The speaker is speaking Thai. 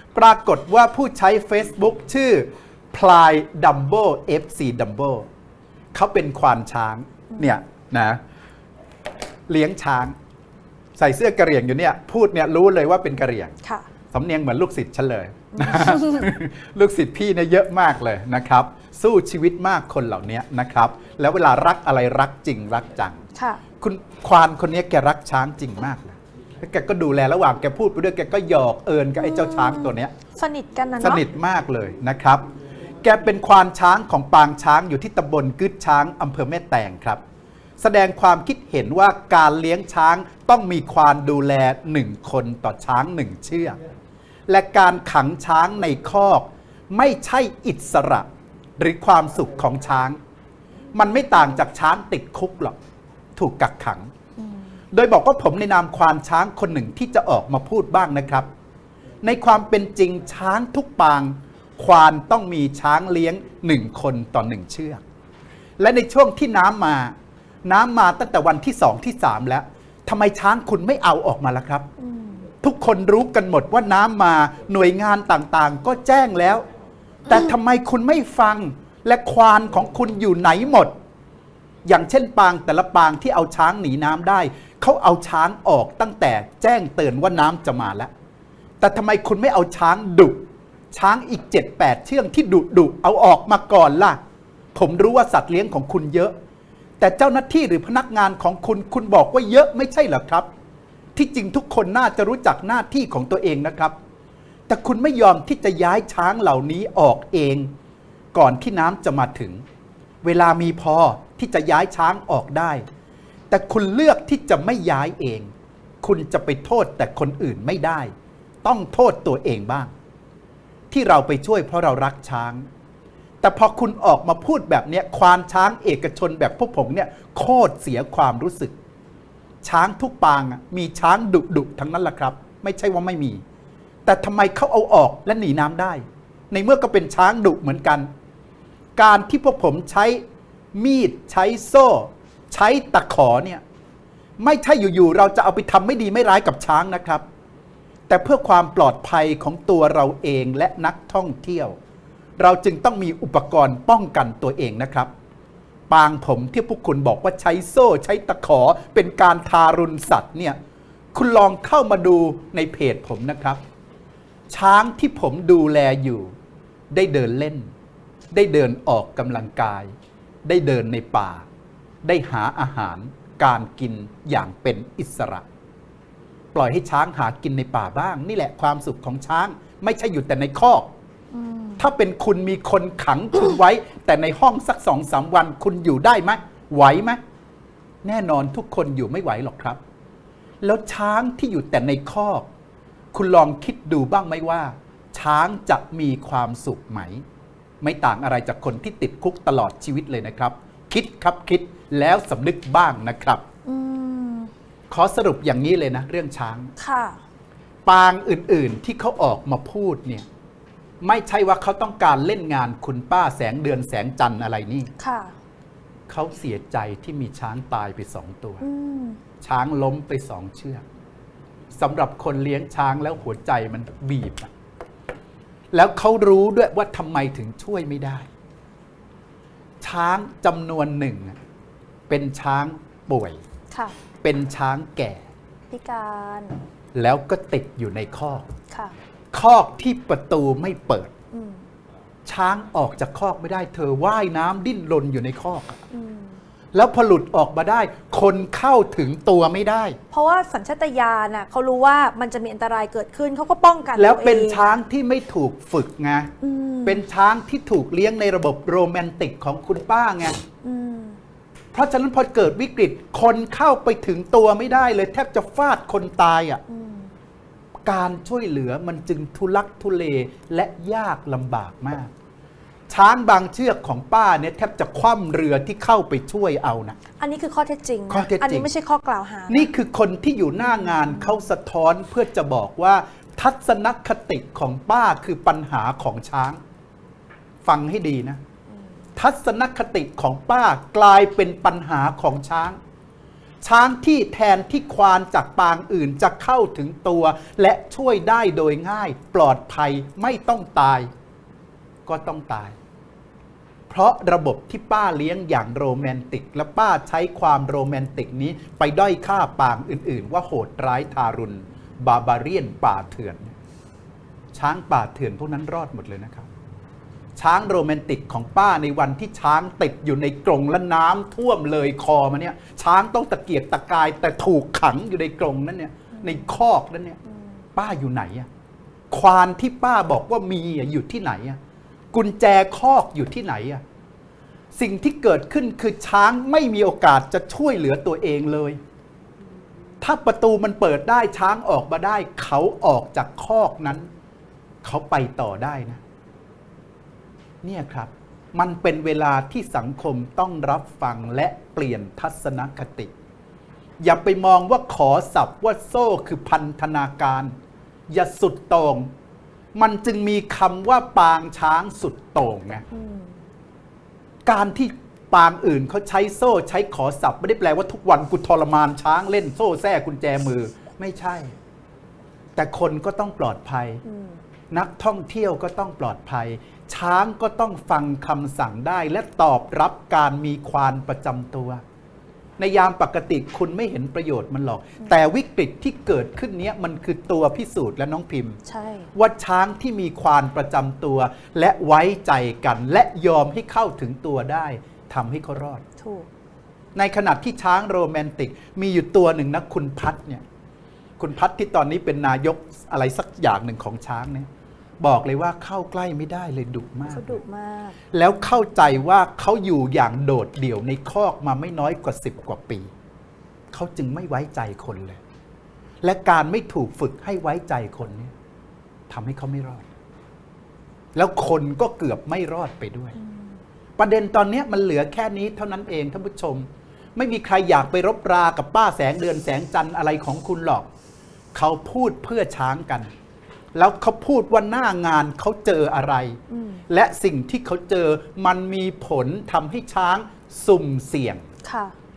ปรากฏว่าผู้ใช้ Facebook ชื่อพลายดัมโบ FC ดัมโบเขาเป็นควานช้างเนี่ยนะเลี้ยงช้าง ใส่เสื้อกระเหรี่ยงอยู่เนี่ย พูดเนี่ยรู้เลยว่าเป็นกระเหรี่ยง ค่ะ สำเนียงเหมือนลูกศิษย์ฉันเลย ลูกศิษย์พี่เนี่ยเยอะมากเลยนะครับ สู้ชีวิตมากคนเหล่านี้นะครับ แล้วเวลารักอะไรรักจริงรักจังค่ะคุณควานคนนี้แกรักช้างจริงมากเลยแล้วแกก็ดูแลระหว่างแกพูดไปด้วยแกก็หยอกเอิญกับไอ้เจ้าช้างตัวเนี้ย สนิทกันนะสเนาะนิทมากเลยนะครับ แกเป็นควานช้างของปางช้างอยู่ที่ตำบลกึดช้างอำเภอแม่แตงครับ แสดงความคิดเห็นว่าการเลี้ยงช้างต้องมีควานดูแลหนึ่งคนต่อช้างหนึ่งเชือก และการขังช้างในคอก ไม่ใช่อิสระหรือความสุขของช้าง มันไม่ต่างจากช้างติดคุกหรอก ถูกกักขัง โดยบอกว่าผมในนามควานช้างคนหนึ่งที่จะออกมาพูดบ้างนะครับ ในความเป็นจริงช้างทุกปาง ควานต้องมีช้างเลี้ยงหนึ่งคนต่อหนึ่งเชือก และในช่วงที่น้ำมา น้ำมาตั้งแต่วันที่สองที่สามแล้วทำไมช้างคุณไม่เอาออกมาล่ะครับ ทุกคนรู้กันหมดว่าน้ำมาหน่วยงานต่างๆ ก็แจ้งแล้ว แต่ทำไมคุณไม่ฟังและควานของคุณอยู่ไหนหมด อย่างเช่นปางแต่ละปางที่เอาช้างหนีน้ำได้ เขาเอาช้างออกตั้งแต่แจ้งเตือนว่าน้ำจะมาแล้ว แต่ทำไมคุณไม่เอาช้างดุช้างอีก 7-8 เชือกที่ดุดุเอาออกมาก่อนล่ะ ผมรู้ว่าสัตว์เลี้ยงของคุณเยอะ แต่เจ้าหน้าที่หรือพนักงานของคุณคุณบอกว่าเยอะไม่ใช่เหรอครับ ที่จริงทุกคนน่าจะรู้จักหน้าที่ของตัวเองนะครับ แต่คุณไม่ยอมที่จะย้ายช้างเหล่านี้ออกเอง ก่อนที่น้ำจะมาถึง เวลามีพอที่จะย้ายช้างออกได้ แต่คุณเลือกที่จะไม่ย้ายเอง คุณจะไปโทษแต่คนอื่นไม่ได้ ต้องโทษตัวเองบ้าง ที่เราไปช่วยเพราะเรารักช้าง แต่พอคุณออกมาพูดแบบเนี้ยควานช้างเอกชนแบบพวกผมเนี่ยโคตรเสียความรู้สึก ช้างทุกปางมีช้างดุดุๆทั้งนั้นแหละครับ ไม่ใช่ว่าไม่มี แต่ทำไมเขาเอาออกและหนีน้ำได้ ในเมื่อก็เป็นช้างดุเหมือนกัน การที่พวกผมใช้มีดใช้โซ่ ใช้ตะขอเนี่ยไม่ใช่อยู่ๆเราจะเอาไปทำไม่ดีไม่ร้ายกับช้างนะครับ แต่เพื่อความปลอดภัยของตัวเราเองและนักท่องเที่ยว เราจึงต้องมีอุปกรณ์ป้องกันตัวเองนะครับ ปางผมที่พวกคุณบอกว่าใช้โซ่ใช้ตะขอเป็นการทารุณสัตว์เนี่ยคุณลองเข้ามาดูในเพจผมนะครับ ช้างที่ผมดูแลอยู่ ได้เดินเล่น ได้เดินออกกำลังกาย ได้เดินในป่า ได้หาอาหารการกินอย่างเป็นอิสระ ปล่อยให้ช้างหากินในป่าบ้าง นี่แหละความสุขของช้าง ไม่ใช่อยู่แต่ในคอกอ ถ้าเป็นคุณมีคนขังคุณไว้ แต่ในห้องสักสองสามวันคุณอยู่ได้ไหมไหวไหมแน่นอนทุกคนอยู่ไม่ไหวหรอกครับ แล้วช้างที่อยู่แต่ในคอก คุณลองคิดดูบ้างไหมว่า ช้างจะมีความสุขไหม ไม่ต่างอะไรจากคนที่ติดคุกตลอดชีวิตเลยนะครับ คิดครับคิดแล้วสำนึกบ้างนะครับอืมขอสรุปอย่างนี้เลยนะ เรื่องช้าง ค่ะ ปางอื่นๆที่เขาออกมาพูดเนี่ย ไม่ใช่ว่าเขาต้องการเล่นงานคุณป้าแสงเดือนแสงจันทร์อะไรนี่ค่ะ เขาเสียใจที่มีช้างตายไปสองตัว อืม ช้างล้มไปสองเชือกสำหรับคนเลี้ยงช้างแล้วหัวใจมันบีบอะแล้วเขารู้ด้วยว่าทำไมถึงช่วยไม่ได้ ช้างจำนวนหนึ่งอะเป็นช้างป่วย ค่ะ เป็นช้างแก่ พิการ แล้วก็ติดอยู่ในคอก ค่ะ คอกที่ประตูไม่เปิดอืมช้างออกจากคอกไม่ได้ เธอว่ายน้ำดิ้นรนอยู่ในคอกอะอืมแล้วพอหลุดออกมาได้ คนเข้าถึงตัวไม่ได้ เพราะว่าสัญชาตญาณน่ะเขารู้ว่ามันจะมีอันตรายเกิดขึ้นเขาก็ป้องกันแล้วเป็นตัวองช้างที่ไม่ถูกฝึกไงอืมเป็นช้างที่ถูกเลี้ยงในระบบโรแมนติกของคุณป้าไง อืมเพราะฉะนั้นพอเกิดวิกฤตคนเข้าไปถึงตัวไม่ได้เลย แทบจะฟาดคนตายอะ อืม การช่วยเหลือมันจึงทุลักทุเลและยากลำบากมาก ช้างบางเชือกของป้าเนี่ยแทบจะคว่ำเรือที่เข้าไปช่วยเอานะ อันนี้คือข้อเท็จจริงนะข้อเท็จจริงอันนี้ไม่ใช่ข้อกล่าวหานะนี่คือคนที่อยู่หน้างานเขาสะท้อนเพื่อจะบอกว่า ทัศนคติของป้าคือปัญหาของช้าง ฟังให้ดีนะ ทัศนคติของป้ากลายเป็นปัญหาของช้าง ช้างที่แทนที่ควานจากปางอื่นจะเข้าถึงตัว และช่วยได้โดยง่าย ปลอดภัยไม่ต้องตาย ก็ต้องตาย เพราะระบบที่ป้าเลี้ยงอย่างโรแมนติก และป้าใช้ความโรแมนติกนี้ไปด้อยค่าปางอื่น ๆ ว่าโหดร้ายทารุณบาบาเรียนป่าเถื่อน ช้างป่าเถื่อนพวกนั้นรอดหมดเลยนะครับ ช้างโรแมนติกของป้าในวันที่ช้างติดอยู่ในกรงและน้ำท่วมเลยคอมาเนี่ยช้างต้องตะเกียกตะกาย แต่ถูกขังอยู่ในกรงนั้นเนี่ยในคอกนั้นเนี่ยป้าอยู่ไหนอะควานที่ป้าบอกว่ามีอะอยู่ที่ไหนอะกุญแจคอกอยู่ที่ไหนอะสิ่งที่เกิดขึ้นคือช้างไม่มีโอกาสจะช่วยเหลือตัวเองเลย ถ้าประตูมันเปิดได้ช้างออกมาได้ เขาออกจากคอกนั้น เขาไปต่อได้นะ เนี่ยครับ มันเป็นเวลาที่สังคมต้องรับฟังและเปลี่ยนทัศนคติ อย่าไปมองว่าขอสับว่าโซ่คือพันธนาการ อย่าสุดโต่งมันจึงมีคำว่าปางช้างสุดโต่งไงอืมการที่ปางอื่นเขาใช้โซ่ใช้ขอสับไม่ได้แปลว่าทุกวันกูทรมานช้างเล่นโซ่แท้กุญแจมือ ไม่ใช่ แต่คนก็ต้องปลอดภัยอืม นักท่องเที่ยวก็ต้องปลอดภัย ช้างก็ต้องฟังคำสั่งได้ และตอบรับการมีควานประจำตัว ในยามปกติคุณไม่เห็นประโยชน์มันหรอก แต่วิกฤตที่เกิดขึ้นเนี้ยมันคือตัวพิสูจน์และน้องพิมพ์ใช่ว่าช้างที่มีควานประจำตัว และไว้ใจกัน และยอมให้เข้าถึงตัวได้ทำให้เขารอด ถูก ในขณะที่ช้างโรแมนติก มีอยู่ตัวหนึ่งนะคุณพัดเนี่ย คุณพัดที่ตอนนี้เป็นนายกอะไรสักอย่างหนึ่งของช้างเนี่ย บอกเลยว่าเข้าใกล้ไม่ได้เลยดุมาก เขาดุมาก แล้วเข้าใจว่าเขาอยู่อย่างโดดเดี่ยวในคอกมาไม่น้อยกว่าสิบกว่าปี เขาจึงไม่ไว้ใจคนเลย และการไม่ถูกฝึกให้ไว้ใจคนเนี่ยทำให้เขาไม่รอด แล้วคนก็เกือบไม่รอดไปด้วย ประเด็นตอนเนี้ยมันเหลือแค่นี้เท่านั้นเองท่านผู้ชม ไม่มีใครอยากไปรบรากับป้าแสงเดือนแสงจันทร์อะไรของคุณหรอก เขาพูดเพื่อช้างกัน แล้วเขาพูดว่าหน้างานเขาเจออะไรอืมและสิ่งที่เขาเจอมันมีผลทำให้ช้างสุ่มเสี่ยงค่ะ